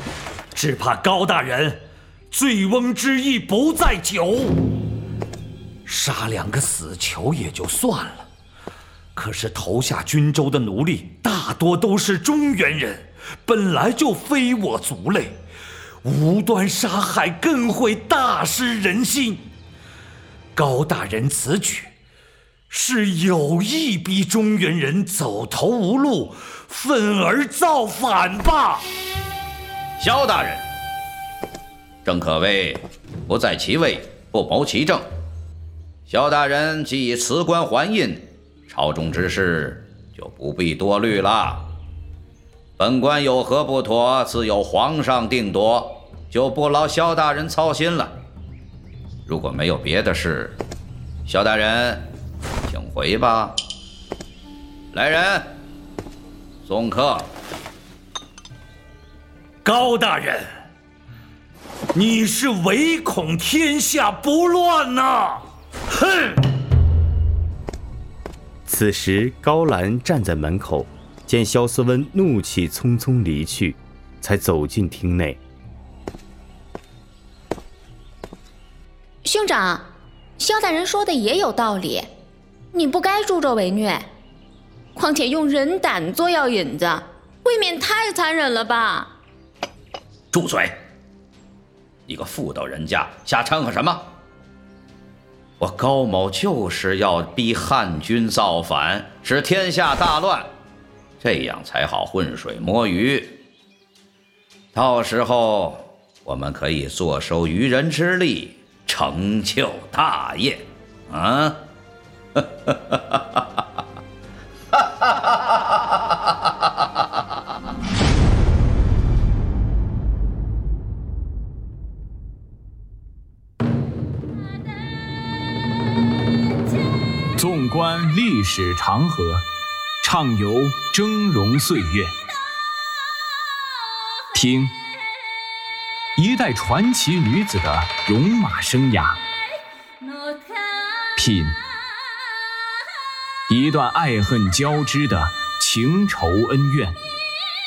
只怕高大人醉翁之意不在酒，杀两个死囚也就算了，可是投下军州的奴隶大多都是中原人，本来就非我族类，无端杀害更会大失人心。高大人此举是有意逼中原人走投无路，愤而造反吧？萧大人，正可谓不在其位，不谋其政。萧大人既已辞官还印，朝中之事就不必多虑了。本官有何不妥，自有皇上定夺，就不劳萧大人操心了。如果没有别的事，萧大人，回吧。来人，送客。高大人，你是唯恐天下不乱呐！哼！此时，高兰站在门口，见萧思温怒气匆匆离去，才走进厅内。兄长，萧大人说的也有道理，你不该助纣为虐，况且用人胆做药引子，未免太残忍了吧？住嘴！你个妇道人家，瞎掺和什么？我高某就是要逼汉军造反，使天下大乱，这样才好浑水摸鱼。到时候我们可以坐收渔人之利，成就大业。啊！哈哈哈哈哈哈！纵观历史长河，畅游峥嵘岁月，听。一代传奇女子的戎马生涯，品。一段爱恨交织的情仇恩怨。